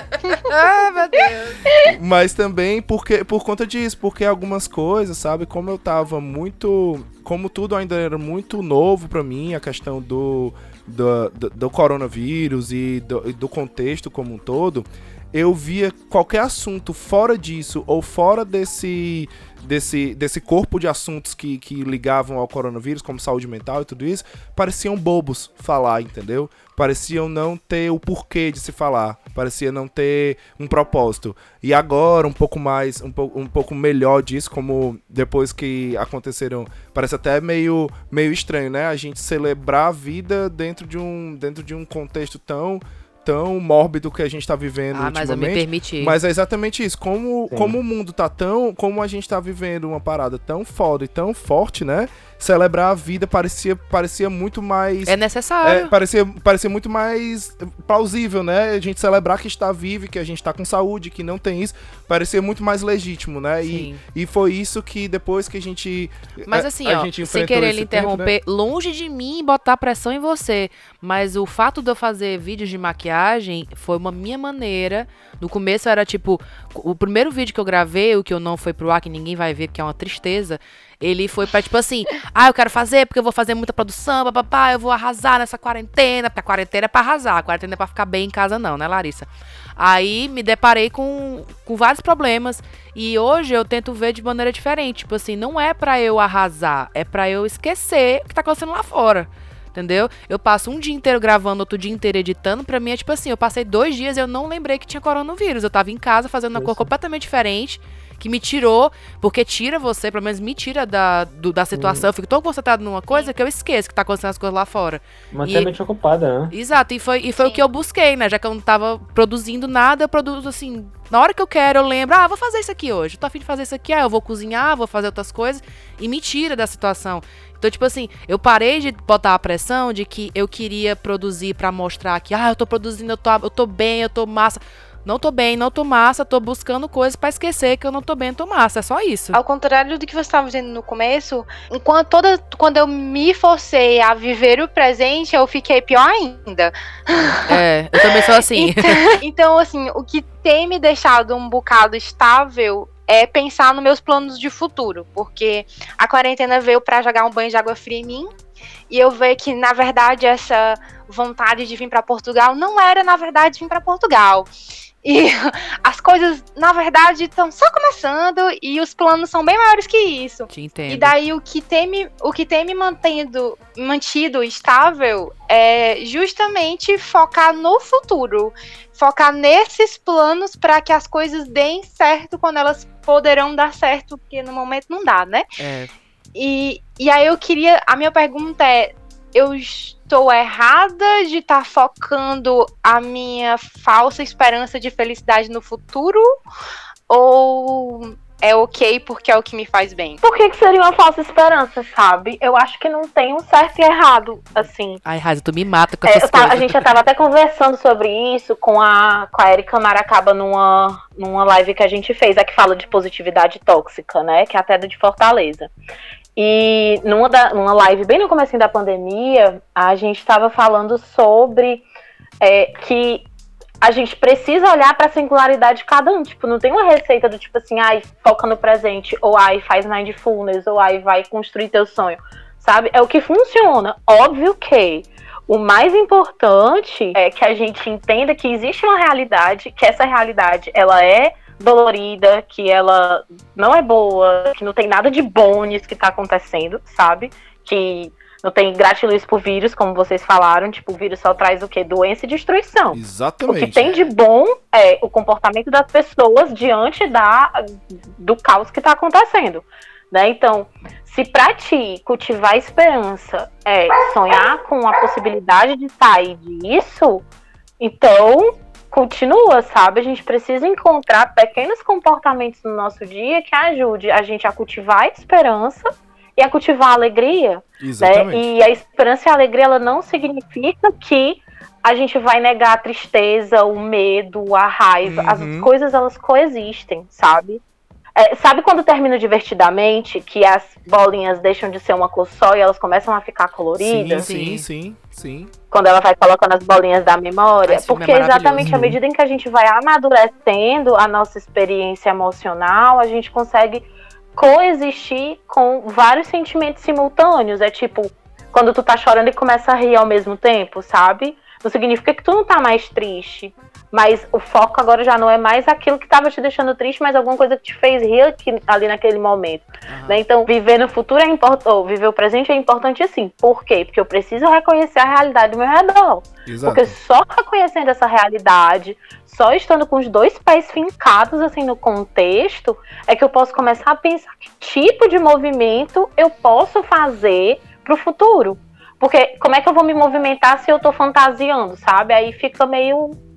Ah, meu Deus. Mas também porque, por conta disso, porque algumas coisas, sabe? Como eu tava muito. Como tudo ainda era muito novo pra mim, a questão do, do, do, do coronavírus e do, do contexto como um todo, eu via qualquer assunto fora disso ou fora desse. Desse, desse corpo de assuntos que, que ligavam ao coronavírus, como saúde mental e tudo isso, pareciam bobos falar, entendeu? Pareciam não ter o porquê de se falar, parecia não ter um propósito. E agora, um pouco mais, um, po um pouco melhor disso, como depois que aconteceram, parece até meio, meio estranho, né? A gente celebrar a vida dentro de um, dentro de um contexto tão, tão mórbido que a gente tá vivendo Ah, mas eu me ultimamente. permiti. Mas é exatamente isso. Como, Sim. como o mundo tá tão. Como a gente tá vivendo uma parada tão foda e tão forte, né? Celebrar a vida parecia, parecia muito mais. É É, necessário. parecia, parecia muito mais plausível, né? A gente celebrar que está vivo, que a gente tá com saúde, que não tem isso. Parecia muito mais legítimo, né? E, Sim. e foi isso que depois que a gente. Mas a- assim, a ó, gente sem querer lhe tempo, né? interromper, longe de mim botar pressão em você, mas o fato de eu fazer vídeos de maquiagem foi uma minha maneira. No começo era tipo, o primeiro vídeo que eu gravei, o que eu não foi pro ar, que ninguém vai ver, porque é uma tristeza, ele foi pra tipo assim, ah, eu quero fazer porque eu vou fazer muita produção, papapá, eu vou arrasar nessa quarentena, porque a quarentena é pra arrasar, a quarentena é pra ficar bem em casa não, né, Larissa? Aí me deparei com, com vários problemas e hoje eu tento ver de maneira diferente. Tipo assim, não é pra eu arrasar, é pra eu esquecer o que tá acontecendo lá fora. Entendeu? Eu passo um dia inteiro gravando, outro dia inteiro editando. Pra mim é tipo assim, eu passei dois dias e eu não lembrei que tinha coronavírus. Eu tava em casa fazendo uma coisa completamente diferente. Que me tirou, porque tira você, pelo menos me tira da, do- da situação. Eu fico tão concentrado numa coisa que eu esqueço que tá acontecendo as coisas lá fora. Manter E- a mente ocupada, né? Exato, e foi, e foi o que eu busquei, né? Já que eu não tava produzindo nada, eu produzo assim. Na hora que eu quero, eu lembro, ah, vou fazer isso aqui hoje. Eu tô afim de fazer isso aqui, ah, eu vou cozinhar, vou fazer outras coisas. E me tira da situação. Então, tipo assim, eu parei de botar a pressão de que eu queria produzir pra mostrar que, ah, eu tô produzindo, eu tô, eu tô bem, eu tô massa. Não tô bem, não tô massa, tô buscando coisas pra esquecer que eu não tô bem, tô massa. É só isso. Ao contrário do que você estava dizendo no começo, enquanto toda, quando eu me forcei a viver o presente, eu fiquei pior ainda. É, eu também sou assim. Então, assim, o que tem me deixado um bocado estável é pensar nos meus planos de futuro, porque a quarentena veio pra jogar um banho de água fria em mim. E eu ver que, na verdade, essa vontade de vir pra Portugal não era, na verdade, vir pra Portugal. E as coisas, na verdade, estão só começando e os planos são bem maiores que isso. Te entendo. E daí o que tem me, o que tem me mantendo, mantido estável é justamente focar no futuro. Focar nesses planos para que as coisas deem certo quando elas poderão dar certo, porque no momento não dá, né? É, E, e aí eu queria. A minha pergunta é: eu estou errada de estar focando a minha falsa esperança de felicidade no futuro? Ou é ok porque é o que me faz bem? Por que, que seria uma falsa esperança, sabe? Eu acho que não tem um certo e errado, assim. Ai, Raiza, tu me mata com É, essas a gente já tava até conversando sobre isso com a, com a Erika Maracaba numa, numa live que a gente fez, a que fala de positividade tóxica, né? Que é até de Fortaleza. E numa, da, numa live bem no começo da pandemia, a gente tava falando sobre é, que a gente precisa olhar pra singularidade de cada um. Tipo, não tem uma receita do tipo assim, ai, foca no presente, ou ai, faz mindfulness, ou ai, vai construir teu sonho. Sabe? É o que funciona. Óbvio que o mais importante é que a gente entenda que existe uma realidade, que essa realidade ela é dolorida, que ela não é boa, que não tem nada de bom nisso que tá acontecendo, sabe? Que não tem gratiluz por vírus, como vocês falaram, tipo, o vírus só traz o quê? Doença e destruição. O Exatamente. que tem de bom é o comportamento das pessoas diante da, do caos que está acontecendo. Né? Então, se para ti cultivar esperança é sonhar com a possibilidade de sair disso, então continua, sabe? A gente precisa encontrar pequenos comportamentos no nosso dia que ajude a gente a cultivar a esperança e a cultivar a alegria. Né? Exatamente. E a esperança e a alegria ela não significa que a gente vai negar a tristeza, o medo, a raiva. As Uhum. coisas elas coexistem, sabe? É, sabe quando termina divertidamente, que as bolinhas deixam de ser uma cor só e elas começam a ficar coloridas? sim, Sim. sim, sim. Quando ela vai colocando as bolinhas da memória? É Porque exatamente maravilhoso. à medida em que a gente vai amadurecendo a nossa experiência emocional, a gente consegue coexistir com vários sentimentos simultâneos. É tipo, quando tu tá chorando e começa a rir ao mesmo tempo, sabe? Não significa que tu não tá mais triste. Mas o foco agora já não é mais aquilo que tava te deixando triste, mas alguma coisa que te fez rir aqui- ali naquele momento. Aham. né? Então, viver no futuro é importante, ou viver o presente é importante sim. Por quê? Porque eu preciso reconhecer a realidade do meu redor. Exato. Porque só reconhecendo essa realidade, só estando com os dois pés fincados assim no contexto, é que eu posso começar a pensar que tipo de movimento eu posso fazer pro futuro. Porque como é que eu vou me movimentar se eu tô fantasiando, sabe? Aí fica meio